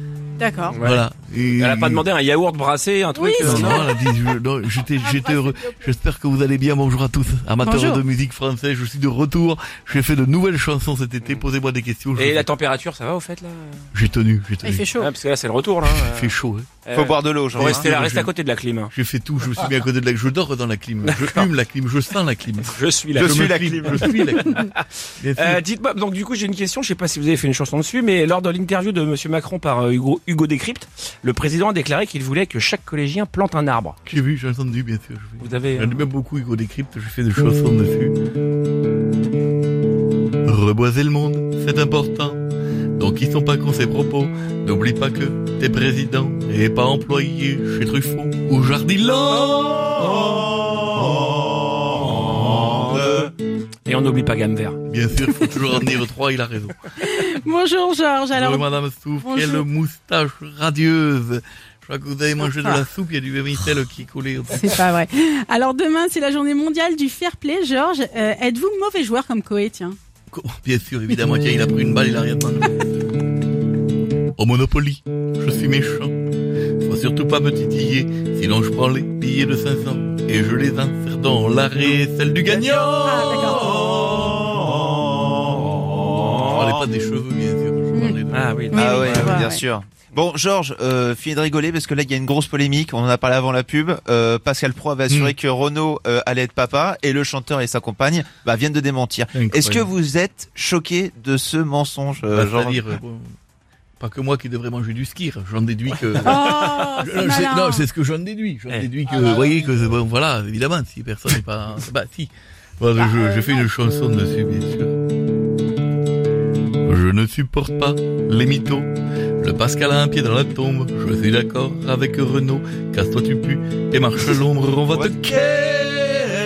D'accord. Ouais. Voilà. Et- Elle a pas demandé un yaourt brassé, un truc Oui, euh, Non, c'est non, Ah, non Ah, elle a dit, je- non, j'étais, j'étais heureux. J'espère que vous allez bien. Bonjour à tous, amateurs Bonjour. de musique française. Je suis de retour. J'ai fait de nouvelles chansons cet été. Posez-moi des questions. Et Je- la température, ça va au fait là J'ai tenu, j'ai tenu. Il fait chaud. Ah, Parce que là, c'est le retour là. Il fait chaud. hein. Euh, Faut boire de l'eau, faut Jean. rester là, reste je- à côté de la clim. hein. J'ai fait tout, je me suis mis à côté de la je dors dans la clim, je hume la clim, je sens la clim. Je suis là. Je me suis la clim. Je suis la clim. Bien sûr. Euh, Dites-moi, donc du coup j'ai une question, je sais pas si vous avez fait une chanson dessus, mais lors de l'interview de Monsieur Macron par euh, Hugo, Hugo Décrypte, le président a déclaré qu'il voulait que chaque collégien plante un arbre. J'ai vu, j'ai entendu, bien sûr. je vais- Vous avez... J'en ai même beaucoup, Hugo Décrypte, je fais des chansons dessus. Reboiser le monde, c'est important. Donc ils sont pas cons ces propos. N'oublie pas que t'es président et pas employé chez Truffaut ou Jardiland. Et on n'oublie pas Gamme Vert. Bien sûr, faut toujours en dire trois, il a raison. Bonjour Georges. Alors, Bonjour, Madame Stouff, Bonjour. quelle moustache radieuse Je crois que vous avez mangé de Ah. la soupe, il y a du vermicelle qui coulait. c'est pas vrai. Alors demain, c'est la journée mondiale du fair play. Georges, euh, êtes-vous mauvais joueur comme Coé Tiens. Bien sûr, évidemment, tiens, il a pris une balle, il a rien demandé. Au Monopoly, je suis méchant. Faut surtout pas me titiller, sinon je prends les billets de 500 et je les insère dans l'arrêt, celle du gagnant Ah, d'accord. On parlait pas des cheveux, bien sûr. je Hmm. parlais de- Ah oui. Oui, Ah oui, ouais, tu vois, bien ouais. sûr. Bon, Georges, euh, fini de rigoler parce que là, il y a une grosse polémique. On en a parlé avant la pub. Euh, Pascal Pro avait assuré Mm. que Renaud euh, allait être papa et le chanteur et sa compagne bah, viennent de démentir. Incroyable. Est-ce que vous êtes choqué de ce mensonge, euh, Bah, Georges C'est-à-dire, euh, bon, pas que moi qui devrais manger du skir, j'en déduis que... Oh, Je- c'est je- malin. non, Euh, c'est ce que j'en déduis. J'en Eh. déduis que, vous voyez, que, c'est- bon, voilà, évidemment, si personne n'est pas, bah, si. Bon, je, je fais une chanson dessus, bien sûr. Je ne supporte pas les mythos. Le Pascal a un pied dans la tombe. Je suis d'accord avec Renaud. Casse-toi, tu pues et marche l'ombre. On va te